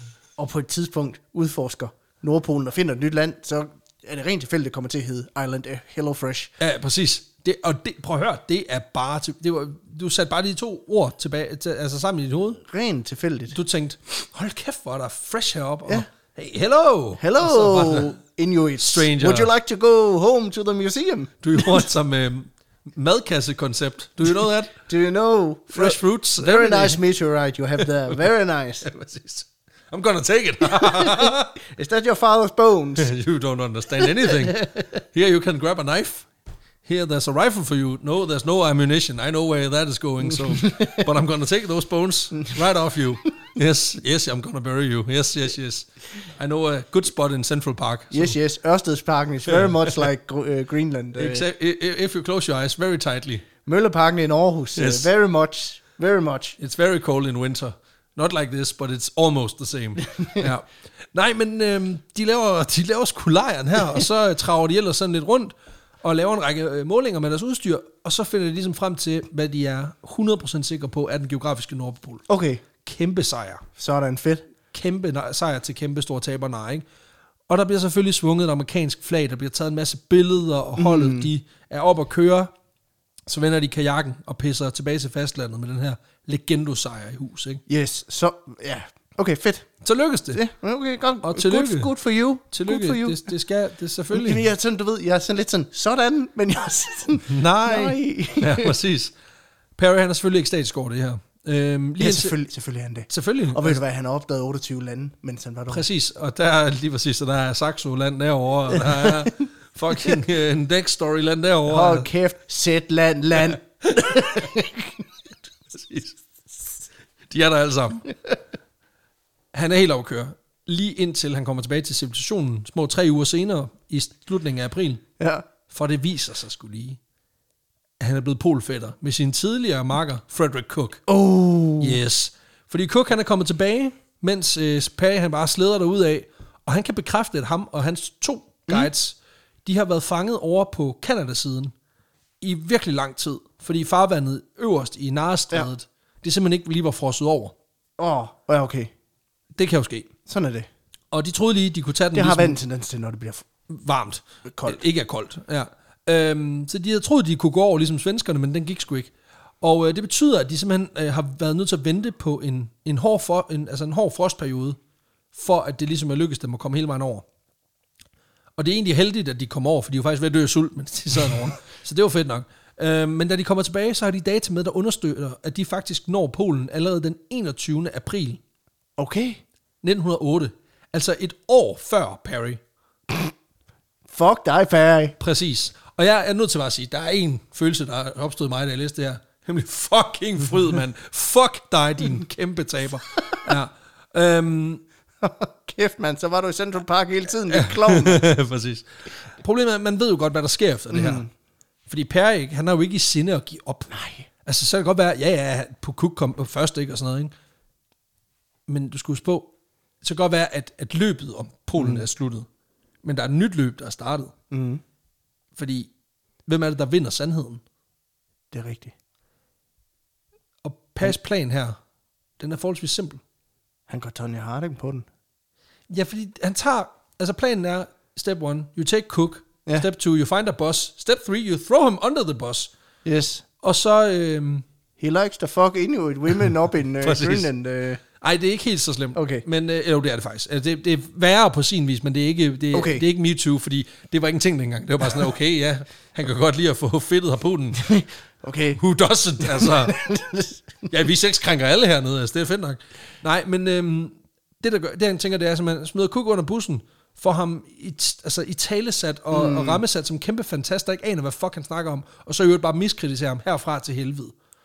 og på et tidspunkt udforsker Nordpolen og finder et nyt land, så er det rent tilfældigt, det kommer til at hedde Island of Hello Fresh. Ja, præcis. Det, og det, prøv at høre, det er bare, til, det var, du satte bare de to ord tilbage, til, altså sammen i dit hoved. Rent tilfældigt. Du tænkte, hold kæft, hvor er der fresh heroppe. Ja. Og, hey, hello! Hello, Og så var der- Inuits. Stranger. Would you like to go home to the museum? Du gjorde det som øh, madkassekoncept. Du er noget af det. Do you know? Fresh fruits. Very everyday. nice meteorite you have there. Very nice. Ja, præcis. I'm gonna take it. Is that your father's bones? you don't understand anything. Here you can grab a knife. Here there's a rifle for you. No, there's no ammunition. I know where that is going. So, but I'm gonna take those bones right off you. Yes, yes, I'm gonna bury you. Yes, yes, yes. I know a good spot in Central Park. So Yes, yes. Ørstedsparken is very much like Gr- uh, Greenland. Uh, Except i- i- if you close your eyes very tightly, Mølleparken in Aarhus. uh, Yes. very much. Very much. It's very cold in winter. Not like this, but it's almost the same. ja. Nej, men øhm, de laver, de laver sgu lejren her, og så øh, traver de ellers sådan lidt rundt, og laver en række øh, målinger med deres udstyr, og så finder de ligesom frem til, hvad de er 100% sikre på, er den geografiske Nordpol. Okay, Kæmpe sejr. sådan fedt. Kæmpe nej- sejr til kæmpe store taberne, ikke? Og der bliver selvfølgelig svunget et amerikansk flag, der bliver taget en masse billeder, og holdet, mm. de er op og køre, så vender de kajakken og pisser tilbage til fastlandet med den her legendosejr i hus, ikke? Yes, så... Ja, okay, fedt. Så lykkes det. Ja, okay, godt. Og tillykke. Good, good for you. Tillykke. Good for you. Det, det skal det Fordi selvfølgelig. jeg er sådan, du ved, jeg er sådan lidt sådan, sådan, men jeg er sådan, Nej. nej. ja, præcis. Perry, han er selvfølgelig ikke statskår, det her. Øhm, lige Ja, indtil- selvfølgelig, selvfølgelig er han det. Selvfølgelig. Og ved du hvad, han har opdaget 28 lande, mens han var der. Præcis, og der er lige præcis, så der er Saxo-land derovre, og der er fucking øh, en next story-land derovre. Hold kæft, sæt land, land. Præcis. De er der alle sammen. Han er helt overkørt. Lige indtil han kommer tilbage til civilisationen, små tre uger senere, i slutningen af april, Ja. For det viser sig skulle lige, at han er blevet polfætter med sin tidligere marker, Frederick Cook. Oh, Yes. Fordi Cook han er kommet tilbage, mens øh, Perry han bare slæder derud af, og han kan bekræfte, at ham og hans to guides, mm. de har været fanget over på Kanadasiden i virkelig lang tid, fordi farvandet øverst i Narestrædet, ja. det simpelthen ikke lige var frosset over. åh, oh, ja, okay. Det kan jo ske. Sådan er ligesom- det. Og de troede lige, de kunne tage den Det en har lille smule- været en tendens til, når det bliver... f- varmt. Koldt. Ikke er koldt, ja. Øhm, så de havde troet, de kunne gå over ligesom svenskerne, men den gik sgu ikke. Og øh, det betyder, at de simpelthen øh, har været nødt til at vente på en, en, hård for, en, altså en hård frostperiode, for at det ligesom er lykkedes dem at komme hele vejen over. Og det er egentlig heldigt, at de kommer over, for de var faktisk ved at dø af sult, mens de sad over. så det var fedt nok. Øh, men da de kommer tilbage, så har de data med, der understøtter, at de faktisk når Polen allerede den 21. april Okay. 1908. Altså et år før Perry. Fuck dig, Perry. Præcis. Og jeg er nødt til bare at sige, der er en følelse, der er opstået i mig, da jeg læste det her. Nemlig fucking fryd, mand. Fuck dig, din kæmpe taber. Ja. Øhm, Kæft, mand, så var du i Central Park hele tiden, det klovn. Præcis. Problemet er, at man ved jo godt, hvad der sker efter mm. det her. Fordi Per, ikke, han har jo ikke i sinde at give op. Nej. Altså, så kan det godt være, ja, ja, Pukuk kom på først, ikke, og sådan noget, ikke? Men du skulle huske på, så kan det godt være, at, at løbet om Polen mm. er sluttet. Men der er et nyt løb, der er startet. Mm. Fordi, hvem er det, der vinder sandheden? Det er rigtigt. Og Pers plan her, den er forholdsvis simpel. Han går Tony Harding på den. Ja, fordi han tager... Altså, planen er, step 1, you take Cook. Ja. Ja. Step 2, you find a bus. Step 3, you throw him under the bus. Yes. Og så... Øhm, He likes to fuck Inuit women up in uh, Præcis. Greenland. Uh, Ej, det er ikke helt så slemt. Okay. Men, øh, jo, det er det faktisk. Altså, det, det er værre på sin vis, men det er ikke, det, Okay. okay. det er ikke MeToo, fordi det var ingenting dengang. Det var bare sådan, okay, ja, han kan godt lide at få fedtet harpunen. okay. Who doesn't? Altså, ja, vi sexkrænker alle hernede, altså, det er fedt nok. Nej, men øhm, det, der gør, det, han tænker, det er, at man smider Cook under bussen, får ham i, t- altså, i talesat og, mm. og rammesat som kæmpe fantast, der ikke aner, hvad fuck han snakker om, og så i øvrigt bare miskritiserer ham herfra til helvede.